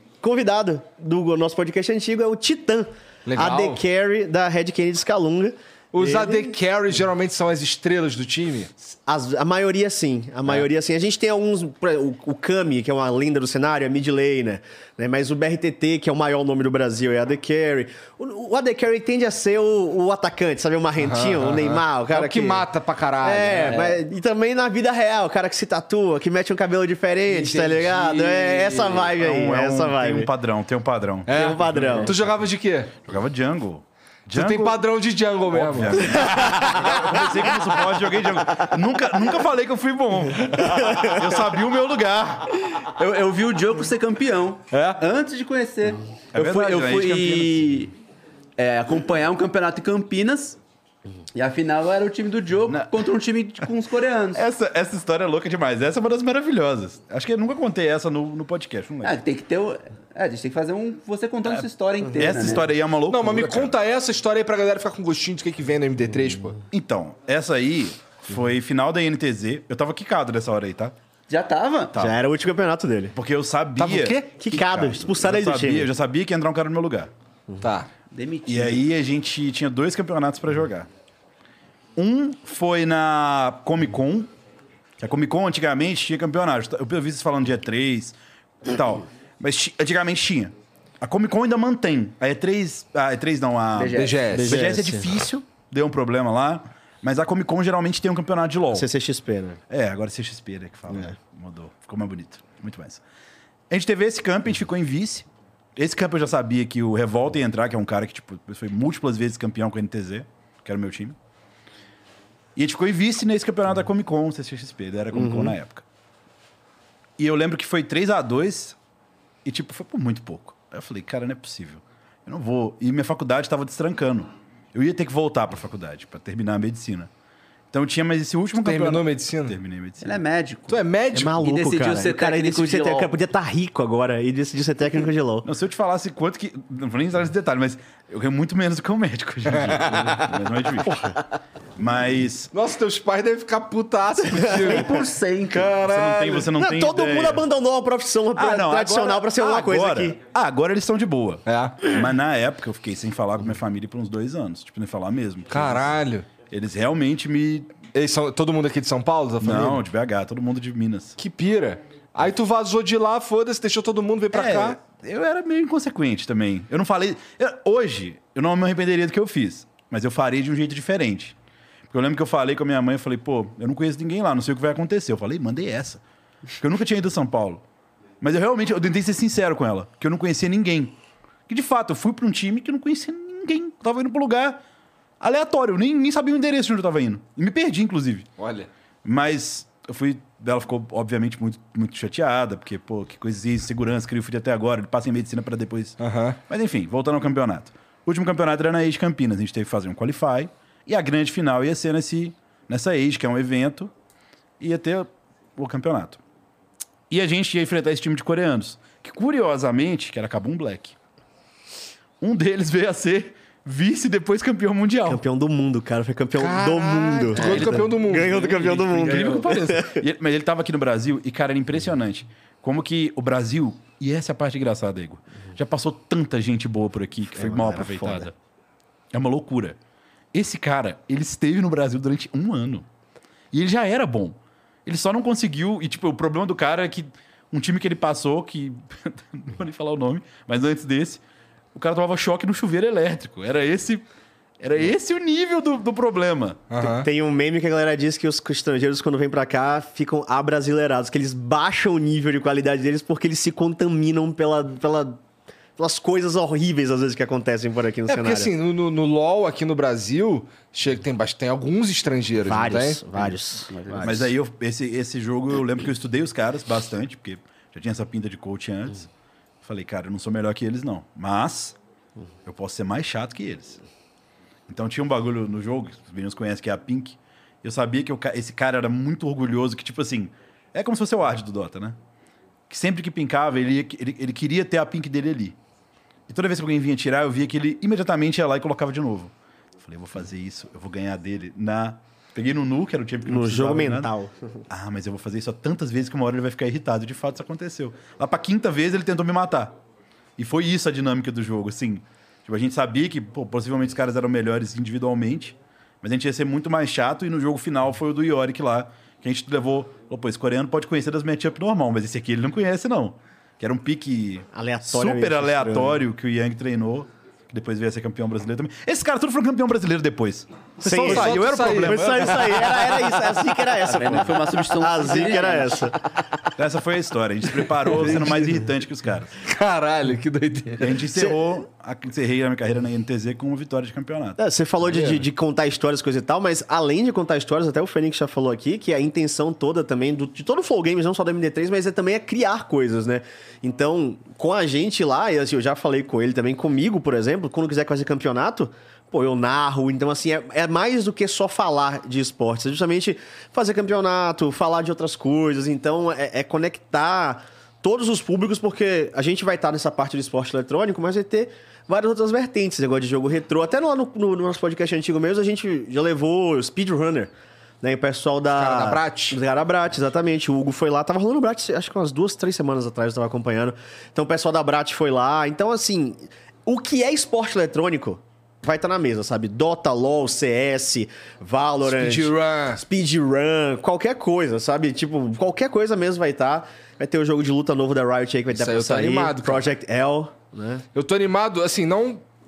convidado do nosso podcast antigo, é o Titã. Legal. AD Carry da Red Kennedy Scalunga. Os Ele- AD Carries geralmente são as estrelas do time. as- a maioria sim, a maioria sim. A gente tem alguns, por exemplo, o, o Kami, que é uma lenda do cenário, é mid laner, né? Mas o BRTT, que é o maior nome do Brasil, é AD Carry. O, o AD Carry tende a ser o, o atacante, sabe? O Marrentinho, o Neymar, o cara é o que, mata pra caralho. É, né? Mas, e também na vida real, o cara que se tatua, que mete um cabelo diferente, tá Entendi. ligado? É essa vibe aí, é essa vibe. Tem um padrão, tem um padrão. É. tem um padrão. Tu jogava de quê? Jogava Django. Tu tem padrão de jungle mesmo. Óbvio. é. Eu comecei como suporte, joguei Django. Nunca, nunca falei que eu fui bom. Eu sabia o meu lugar. Eu, eu vi o Diogo ser campeão. Antes de conhecer. É eu verdade, fui, né? eu De fui é, acompanhar um campeonato em Campinas. E a final era o time do Diogo Na- contra um time de- com os coreanos. Essa, essa história é louca demais. Essa é uma das maravilhosas. Acho que eu nunca contei essa no, no podcast, não Ah, lembro. tem que ter. o- É, a gente tem que fazer um. Você contando sua história inteira. É. Essa né? história aí é uma loucura. Não, mas me cara. conta essa história aí pra galera ficar com gostinho do que, que vem no MD3, pô. Então, essa aí foi final da INTZ. Eu tava quicado nessa hora aí, tá? Já tava? Já era o último campeonato dele. Porque eu sabia. Tava o quê? Quicado, expulsaram Eu ele do sabia- time. Eu já sabia que ia entrar um cara no meu lugar. Tá. Demitido. E aí a gente tinha dois campeonatos pra jogar. Um foi na Comic Con. A Comic Con antigamente tinha campeonato. Eu vi vocês falando de E3 e tal. Mas ti- antigamente tinha. A Comic Con ainda mantém. A E3. A E3 ah, não, a. BGS. BGS. BGS é difícil. Deu um problema lá. Mas a Comic Con geralmente tem um campeonato de LOL. CCXP, né? É, agora CXP, né, que É. fala. né? Mudou. Ficou mais bonito. Muito mais. A gente teve esse camp, a gente ficou em vice. Esse camp eu já sabia que o Revolta ia entrar, que é um cara que tipo, foi múltiplas vezes campeão com o NTZ, que era o meu time. E a gente ficou em vice nesse campeonato da Comic Con, CCXP, da era Comic Uhum. Con na época. E eu lembro que foi 3 a 2 e tipo, foi por muito pouco. Aí eu falei, cara, não é possível. Eu não vou. E minha faculdade tava destrancando. Eu ia ter que voltar pra faculdade, pra terminar a medicina. Então tinha mais esse último Terminou a campeonato. medicina? Terminei a medicina. Ele é médico. Tu é É médico? maluco, E decidiu cara. ser o cara técnico decidiu de ser técnico. LOL. Cara, podia estar rico agora e decidiu ser técnico de LOL. Não, se eu te falasse quanto que. Não vou nem entrar nesse detalhe, mas eu ganho muito menos do que um médico hoje em dia. mas não é difícil. Mas. Nossa, teus pais devem ficar putaço contigo. 100%. Você não tem, você não tem todo ideia. Ah, mundo abandonou a profissão pra- tradicional pra ser uma coisa agora, aqui. Ah, agora eles estão de boa. É. Mas na época eu fiquei sem falar com minha família por uns dois anos. Tipo, nem falar mesmo. Caralho. Eles realmente me. Eles são, todo mundo aqui de São Paulo, tá da família? Não, de BH, todo mundo de Minas. Que pira. Aí tu vazou de lá, foda-se, deixou todo mundo vir pra É, cá. Eu era meio inconsequente também. Eu não falei. eu- hoje, eu não me arrependeria do que eu fiz, mas eu faria de um jeito diferente. Porque eu lembro que eu falei com a minha mãe, eu falei, pô, eu não conheço ninguém lá, não sei o que vai acontecer. Eu falei, mandei essa. Porque eu nunca tinha ido a São Paulo. Mas eu realmente, eu tentei ser sincero com ela, que eu não conhecia ninguém. Que de fato, eu fui pra um time que eu não conhecia ninguém. Eu tava indo pra um lugar aleatório, eu nem, nem sabia o endereço de onde eu tava indo. E me perdi, inclusive. Olha. Mas eu fui. Ela ficou, obviamente, muito, muito chateada, porque, pô, que coisinha, insegurança, queria fugir até agora, ele passa em medicina para depois. Aham. Mas enfim, voltando ao campeonato. O último campeonato era na Age Campinas, a gente teve que fazer um qualify, e a grande final ia ser nesse, nessa Age, que é um evento, e ia ter o campeonato. E a gente ia enfrentar esse time de coreanos, que curiosamente, que era Kabum Black. Um deles veio a ser vice e depois campeão mundial. Campeão do mundo, cara. Foi campeão Caraca, do mundo. tu ganhou do campeão do mundo. Ganhou do campeão do mundo. Incrível que pareça. E ele- mas ele tava aqui no Brasil e, cara, era impressionante. Como que o Brasil, e essa é a parte engraçada, Igor, já passou tanta gente boa por aqui que foi mal era aproveitada. foda. É uma loucura. Esse cara, ele esteve no Brasil durante um ano. E ele já era bom. Ele só não conseguiu. E, tipo, o problema do cara é que um time que ele passou, que. não vou nem falar o nome, mas antes desse, o cara tomava choque no chuveiro elétrico. Era esse. Era esse o nível do, do problema. Aham. Tem um meme que a galera diz que os estrangeiros, quando vêm pra cá, ficam abrasileirados, que eles baixam o nível de qualidade deles porque eles se contaminam pela, pela- pelas coisas horríveis, às vezes, que acontecem por aqui no É porque um cenário. assim, no, no- no LOL aqui no Brasil, chega, tem, bast- tem alguns estrangeiros, vários, não tem? vários, vários. Mas aí, eu- esse, esse jogo, eu lembro que eu estudei os caras bastante, porque já tinha essa pinta de coach antes. Falei, cara, eu não sou melhor que eles, não. Mas eu posso ser mais chato que eles. Então tinha um bagulho no jogo, que os meninos conhecem, que é a Pink. Eu sabia que o ca- esse cara era muito orgulhoso, que tipo assim... É como se fosse o Ard do Dota, né? Que sempre que pincava, ele, ia- ele, ele queria ter a Pink dele ali. E toda vez que alguém vinha tirar, eu via que ele imediatamente ia lá e colocava de novo. Eu falei, eu vou fazer isso, eu vou ganhar dele na... Peguei no Nu, que era o time que não no jogo precisava de nada. mental. Ah, mas eu vou fazer isso há tantas vezes que uma hora ele vai ficar irritado. De fato, isso aconteceu. Lá pra quinta vez ele tentou me matar. E foi isso a dinâmica do jogo, assim. Tipo, a gente sabia que pô, possivelmente os caras eram melhores individualmente, mas a gente ia ser muito mais chato. E no jogo final foi o do Yorick lá, que a gente levou. Falou, pô, esse coreano pode conhecer das matchup normal, mas esse aqui ele não conhece, não. Que era um pique Aleatório, super mesmo, aleatório que o Yang treinou. Que depois veio a ser campeão brasileiro também. Esses caras tudo foram campeão brasileiro depois. Você Sim, só só saiu, tu era o saiu. problema. Mas só isso aí, era, era isso, a zica era essa, Ele pô. Foi uma substituição. A zica era essa. Essa foi a história. A gente se preparou sendo mais irritante que os caras. Caralho, que E a doideira. gente encerrou, a, encerrei a minha carreira na NTZ com uma vitória de campeonato. É, Você falou de, de- de contar histórias, coisa e tal, mas além de contar histórias, até o Fênix já falou aqui, que a intenção toda também do- de todo o Flow Games, não só da MD3, mas é também é criar coisas, né? Então, com a gente lá, e assim, eu já falei com ele também, comigo, por exemplo, quando quiser fazer campeonato, pô, eu narro, então assim, é, é mais do que só falar de esportes, é justamente fazer campeonato, falar de outras coisas, então é- é conectar todos os públicos, porque a gente vai estar nessa parte do esporte eletrônico, mas vai ter várias outras vertentes, negócio de jogo retrô. Até lá no, no- no nosso podcast antigo mesmo, a gente já levou Speedrunner, né? E o pessoal da... Cara da Brat. Os caras da Brat, exatamente. O Hugo foi lá, tava rolando o Brat, acho que umas duas, três semanas atrás eu tava acompanhando. Então o pessoal da Brat foi lá. Então, assim, o que é esporte eletrônico vai estar na mesa, sabe? Dota, LoL, CS, Valorant... Speedrun. Speedrun, qualquer coisa, sabe? Tipo, qualquer coisa mesmo vai estar. Vai ter o jogo de luta novo da Riot aí que vai Isso estar aí eu pra tô sair. tá animado, cara. Tá Project L, né? Eu tô animado, assim, não